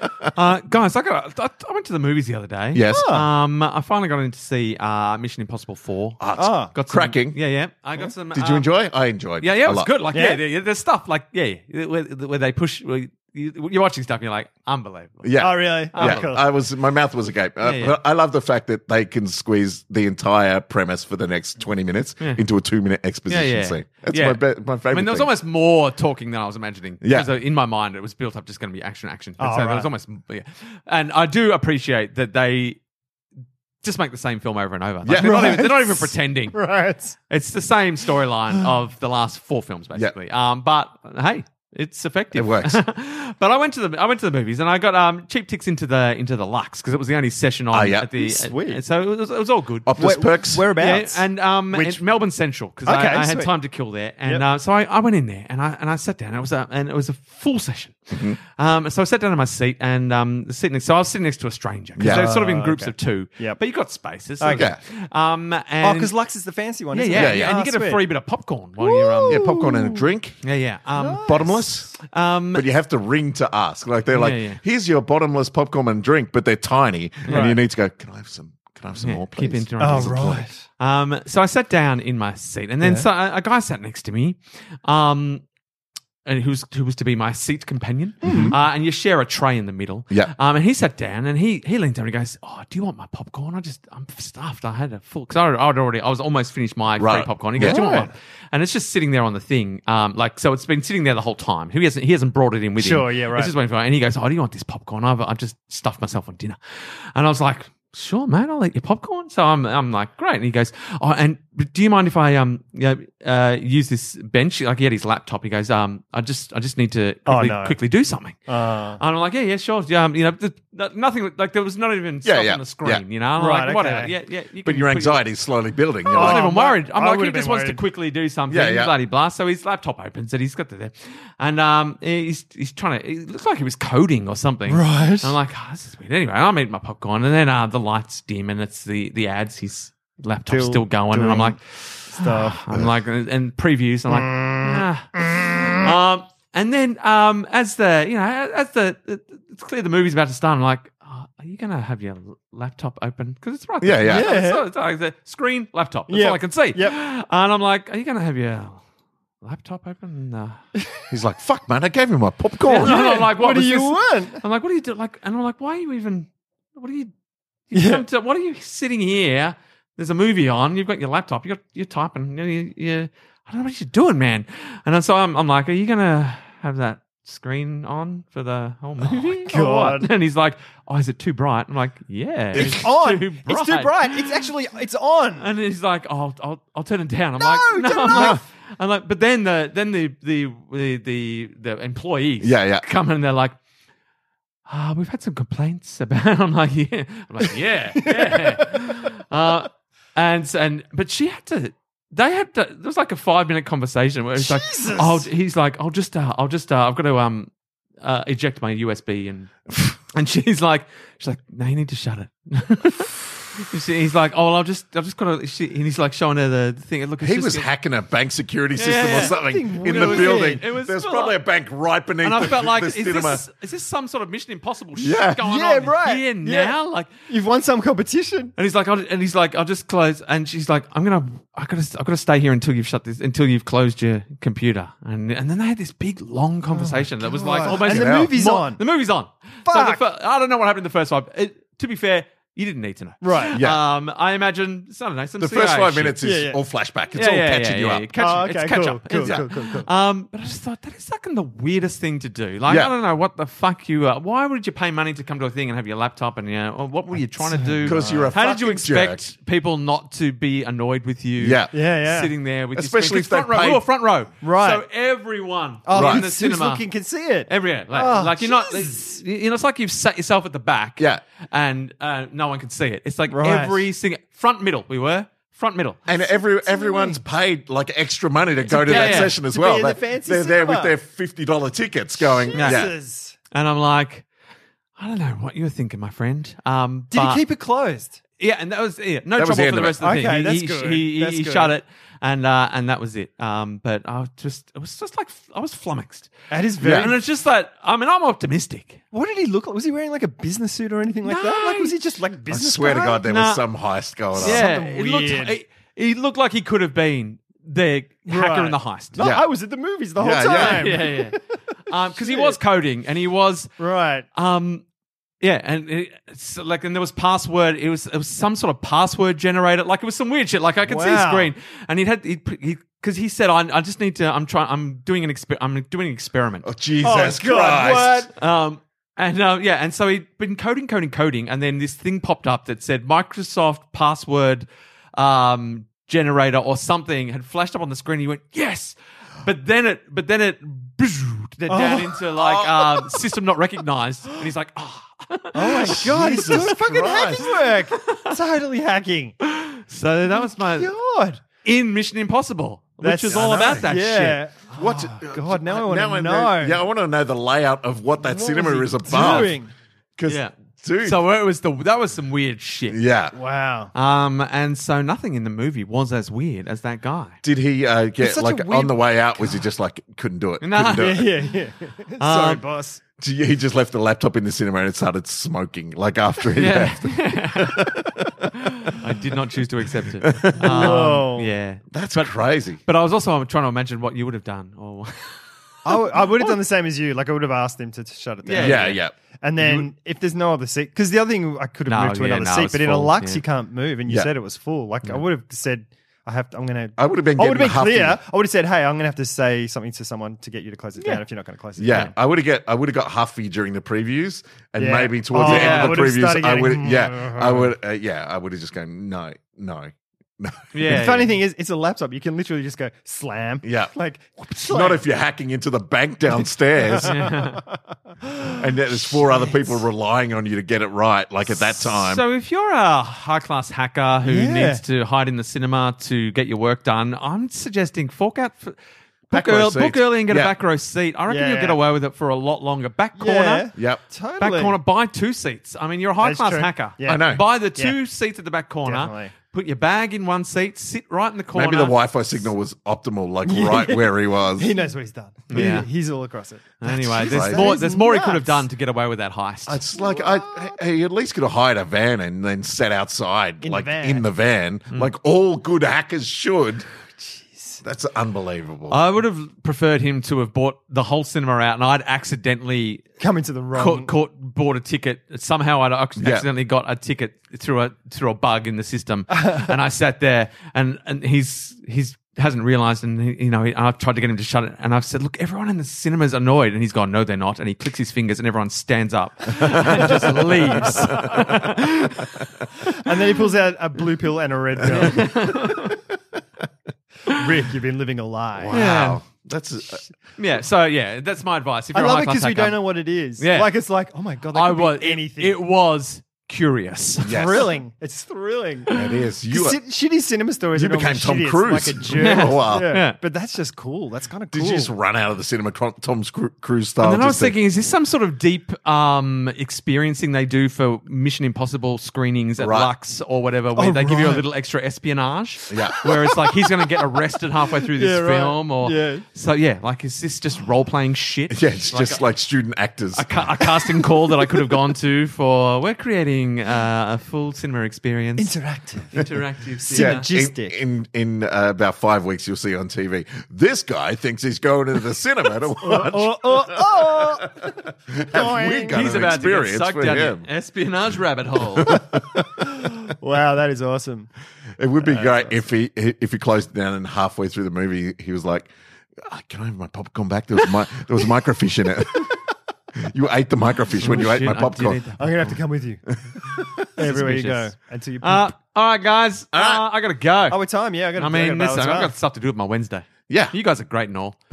Uh, guys, I got. I, I went to the movies the other day. Yes. Um, I finally got in to see uh, Mission Impossible Four. Ah, it's Ah, got some- cracking. yeah, yeah. I got some. Did you um, enjoy? I enjoyed. Yeah, yeah, a it was lot. good. Like, Yeah? yeah, there- there's stuff like yeah, where, where they push where you, you're watching stuff and you're like, unbelievable. Yeah. Oh, really? Oh, yeah, Uh, cool. I was. My mouth was agape. Uh, Yeah, yeah. But I love the fact that they can squeeze the entire premise for the next twenty minutes Yeah. into a two-minute exposition Yeah, yeah. scene. That's Yeah. my be- my favorite. I mean, there was thing. almost more talking than I was imagining. Yeah. Because in my mind, it was built up just going to be action, action. Oh, so there right. was almost, yeah. And I do appreciate that they just make the same film over and over. Like, Yeah. they're, not even, Right. they're not even pretending. right. It's the same storyline of the last four films, basically. Um, but hey, it's effective. It works. but I went to the I went to the movies and I got um cheap ticks into the into the Lux because it was the only session on Oh, yeah. at the Sweet. uh, so it was, it was all good. Optus perks. Whereabouts? Yeah, and um, Which- and Melbourne Central because Okay, I, I had sweet. time to kill there, and Yep. uh, so I, I went in there and I and I sat down. It was a and it was a full session. Mm-hmm. Um, so I sat down in my seat and um, the seat next. So I was sitting next to a stranger 'cause Yeah. they're sort of in Oh, groups okay. of two. Yep. but you got spaces. Okay. Um, oh, and because Lux is the fancy one. yeah, isn't yeah, it? Yeah, yeah. and Ah, you get a sweet. free bit of popcorn while you're um, yeah, popcorn and a drink, yeah, yeah. Um, bottomless. um, But you have to ring to ask. Like they're like, Yeah, yeah. "Here's your bottomless popcorn and drink," but they're tiny, and you Right. need to go. Can I have some? Can I have some yeah, more, please? keep interrupting. Oh, right. Um, so I sat down in my seat, and then so a, a guy sat next to me, um, and who's who was to be my seat companion. Mm-hmm. Uh, and you share a tray in the middle. Yeah. Um, and he sat down, and he he leaned down and he goes, "Oh, do you want my popcorn? I just I'm stuffed. I had a full because I I'd already I was almost finished my Right. free popcorn. He goes, "Do you want Right. one?" And it's just sitting there on the thing, um, like so. It's been sitting there the whole time. He hasn't he hasn't brought it in with him. Sure, yeah, It's right. just waiting for it. And he goes, "Oh, do you want this popcorn? I've I've just stuffed myself on dinner," and I was like. Sure, man. I'll eat your popcorn. So I'm, I'm like, great. And he goes, oh, and do you mind if I, um, you know, uh, use this bench? Like he had his laptop. He goes, um, I just, I just need to Oh, quickly, no. quickly do something. Oh. Uh, And I'm like, yeah, yeah, sure. Yeah, um, you know, th- no- nothing. Like there was not even stuff yeah, on the screen. yeah. You know, I'm Right, like whatever. okay. Yeah, yeah. You But can your put anxiety is slowly building. You're I wasn't like, Oh, even my- worried. I'm I like, he would've just been wants to worried. quickly do something. Yeah, yeah. Bloody blast. So his laptop opens and he's got the there. And um, he's, he's trying to, it looks like he was coding or something. Right. And I'm like, oh, this is weird. Anyway, I'm eating my popcorn. And then uh, the lights dim and it's the, the ads. His laptop's Still still going. And I'm doing like, stuff. I'm like, and previews. I'm like, ah. um, and then um, as the you know as the it's clear the movie's about to start. I'm like, oh, are you gonna have your laptop open? Because it's right. there. Yeah, yeah. It's not- It's, Yeah. not- it's not like the screen, laptop. That's Yep. all I can see. Yep. And I'm like, are you gonna have your laptop open? No. he's like, "Fuck, man! I gave him my And popcorn." I'm like, what, do was you this? want? I'm like, what do you do? Like, and I'm like, why are you even? What are you? you Yeah. come to- what are you sitting here? There's a movie on. You've got your laptop. You got you're typing. You, you, you- I don't know what you're doing, man. And then so I'm, I'm like, are you gonna have that screen on for the whole movie? or Oh God. what?" And he's like, oh, is it too bright? I'm like, yeah, It's, on. It's too bright. It's actually it's on. And he's like, oh, I'll, I'll, I'll turn it down. I'm No, like, turn it I'm like, off. I'm like, but then the then the the the the, the employees, Yeah, yeah. come in and they're like, ah, we've had some complaints about. I'm like, yeah, I'm like, yeah, yeah. uh, and and but she had to. They had to, there was like a five minute conversation where it's like, Jesus. oh, he's like, I'll just, uh, I'll just, uh, I've got to um, uh, eject my USB and and she's like, she's like, no, you need to shut it. She- he's like, oh, well, I'll just, I've just got to. She, and he's like showing her the, the thing. Look, it's He just was gonna- hacking a bank security system yeah. or something Something in the really- building. It was There's full probably a up. bank right beneath And I the, felt like, the is cinema. this, is this some sort of Mission Impossible Yeah. shit going Yeah, on right. here Yeah. now? Like, You've won some competition. and he's like, I'll, and he's like, I'll just close. And she's like, I'm gonna, I gotta, I gotta stay here until you've shut this, until you've closed your computer. And and then they had this big long conversation that was like God. almost And the movie's Mo- on. The movie's on. Fuck. So the fir- I don't know what happened in the first five. It, to be fair, you didn't need to know. Right. Yeah. Um, I imagine. I don't know. Some The first CIA five shit. minutes is Yeah, yeah. all flashback. It's Yeah, all yeah, catching yeah, you yeah, up. yeah. Catching, Oh, okay, it's catch cool, up. cool, It's- cool, cool, cool. Um, but I just thought that is fucking the weirdest thing to do. Like, Yeah. I don't know what the fuck you. Uh, why would you pay money to come to a thing and have your laptop and you know or what were you trying to do? 'Cause you're a How did you fucking expect people not to be annoyed with you? Yeah. Yeah, yeah. Sitting there with your Especially screen- 'cause if front row. they We paid- were front row, Right. So everyone Oh, Right. in who's- the who's cinema. looking can see it. Everywhere, like, Oh, like you're not, Jesus. you know, it's like you've sat yourself at the back, Yeah. and uh, no one can see it. It's like Right. every single front middle. We were front middle, And every everyone's paid like extra money to go to Yeah, that yeah. session as To be well. in the They- fancy they're there with cinema. their fifty dollar tickets, going. Yeah, Jesus. And I'm like, I don't know what you were thinking, my friend. Um, Did but- he keep it closed? Yeah, and that was yeah, no That was the trouble for end the of it. rest of the Okay, thing. that's he, good. He, he, That's he good. shut it, and uh, and that was it. Um, but I was just it was just like I was flummoxed, That is very. and it's just like I mean I'm optimistic. What did he look like? Was he wearing like a business suit or anything like No. that? Like, was he just like I business? swear to guy? God, there Nah. was some heist going on. yeah, something it looked weird. he, he looked like he could have been the hacker in the heist. No, Yeah. I was at the movies the Yeah, whole yeah. time. yeah, yeah. because he was coding and he was Right. um, yeah, and it, it's like, and there was password. It was it was some sort of password generator. Like it was some weird shit. Like I could see his Wow. screen, and he had he because he, said, I, "I just need to. I'm trying. I'm doing an exper- I'm doing an experiment." Oh, Jesus Christ. What? Um, and uh, yeah, and so he'd been coding, coding, coding, and then this thing popped up that said Microsoft password um, generator or something had flashed up on the screen. He went, "Yes," but then it, but then it, it down into like um, system not recognized, and he's like, "Ah." Oh my god, he's doing fucking Christ. hacking work. totally hacking. So that was my God. in Mission Impossible, That's- which is all I know. about that yeah. shit. What? God, now I wanna know. Yeah, I want to know the layout of what that What cinema was he is above. doing? 'Cause, Yeah. dude. So it was the that was some weird shit. yeah. Wow. Um, and so nothing in the movie was as weird as that guy. Did he uh, He's get such a like weird on the way out? Was he just like couldn't do it? No. Couldn't do Yeah, it. yeah, yeah. Sorry, Um, boss. He just left the laptop in the cinema and it started smoking. Like after he Yeah. left, I did not choose to accept it. Oh. Um, yeah. that's crazy. But I was also trying to imagine what you would have done. Or I, w- I would have done the same as you. Like I would have asked him to, to shut it down. Yeah, Yeah, yeah. And then if there's no other seat, because the other thing I could have No, moved to yeah, another no, seat, it's but in a full, Lux yeah. you can't move, and you Yeah. said it was full. Like I would have said, I have. To, I'm gonna. I would have been I would have getting been clear. huffy. I would have said, hey, I'm gonna have to say something to someone to get you to close it down if you're not gonna close it Yeah, down. I would have get I would have got huffy during the previews, and Yeah. maybe towards Oh, the end I of the would've started previews, I would. getting- Yeah, I would. Uh, yeah, I would have just gone no, no, no. yeah, the funny thing is, it's a laptop. You can literally just go slam. Yeah. Like Not if you're hacking into the bank downstairs, and there's four other people relying on you to get it right. Like at that time, So if you're a high class hacker who Yeah. needs to hide in the cinema to get your work done, I'm suggesting fork out. For, Back Book, row early, book seats. early and get Yeah. a back row seat. I reckon Yeah, you'll get yeah. away with it for a lot longer. Back corner, yep. Totally. back corner. Buy two seats. I mean, you're a high That's class true. hacker. Yeah. I know. Buy the two Yeah. seats at the back corner. Definitely. Put your bag in one seat. Sit right in the corner. Maybe the Wi-Fi signal was optimal, like right where he was. He knows what he's done. Yeah. He- he's all across it. Anyway, crazy. there's more. That There's is more he nuts. could have done to get away with that heist. It's like I, he at least could have hired a van and then sat outside, In the like van. in the van, Hmm. like all good hackers should. That's unbelievable. I would have preferred him to have bought the whole cinema out, and I'd accidentally Come into the wrong. caught, caught bought a ticket. Somehow I'd ac- Yeah. accidentally got a ticket through a through a bug in the system, and I sat there, and and he's he's hasn't realized, and he, you know, he, I've tried to get him to shut it, and I've said, look, everyone in the cinema's annoyed, and he's gone, no, they're not, and he clicks his fingers, and everyone stands up and just leaves. And then he pulls out a blue pill and a red pill. Rick, you've been living a lie. wow, yeah. that's uh, yeah, so yeah, that's my advice. If I you're a love it high-class because we hacker- don't know what it is. Yeah. Like it's like, oh my god, that I could was be anything. It, it was curious. yes. thrilling. It's thrilling. It is. You are, Cin- shitty cinema stories. You are normally became Tom shitty. Cruise. It's like a jerk. Yeah. Wow. Yeah. But that's just cool. That's kind of did cool. you just run out of the cinema, Tom- Tom Scru- Cruise style? And then I was just to- thinking, is this some sort of deep um, experiencing they do for Mission Impossible screenings at Right. Lux or whatever, where Oh, they give you a right. little extra espionage? Yeah. Where it's like he's going to get arrested halfway through this Yeah, right. film, or Yeah. so. Yeah, like is this just role playing shit? yeah, it's just like student actors. a, ca- a casting call that I could have gone to for we're creating uh, a full cinema experience, interactive? interactive yeah, cinema. in- synergistic. in in, uh, about five weeks, you'll see on TV. This guy thinks he's going to the cinema to watch. oh, oh, oh. Have we got He's an about to get experience sucked for down him? an espionage rabbit hole. Wow, that is awesome. It would Uh, be great if he if he closed down and halfway through the movie he was like, "Ah, "Can I have my popcorn back? There was my, there was microfish in it. you ate the microfish when you ate Oh, Shit, my I popcorn." did eat that. I'm gonna have to come with you everywhere you go Suspicious. until you. Uh, all right, guys, uh, I gotta go. oh, we're time. Yeah, I got. I mean, listen, I've got got. stuff to do with my Wednesday. Yeah. You guys are great and all.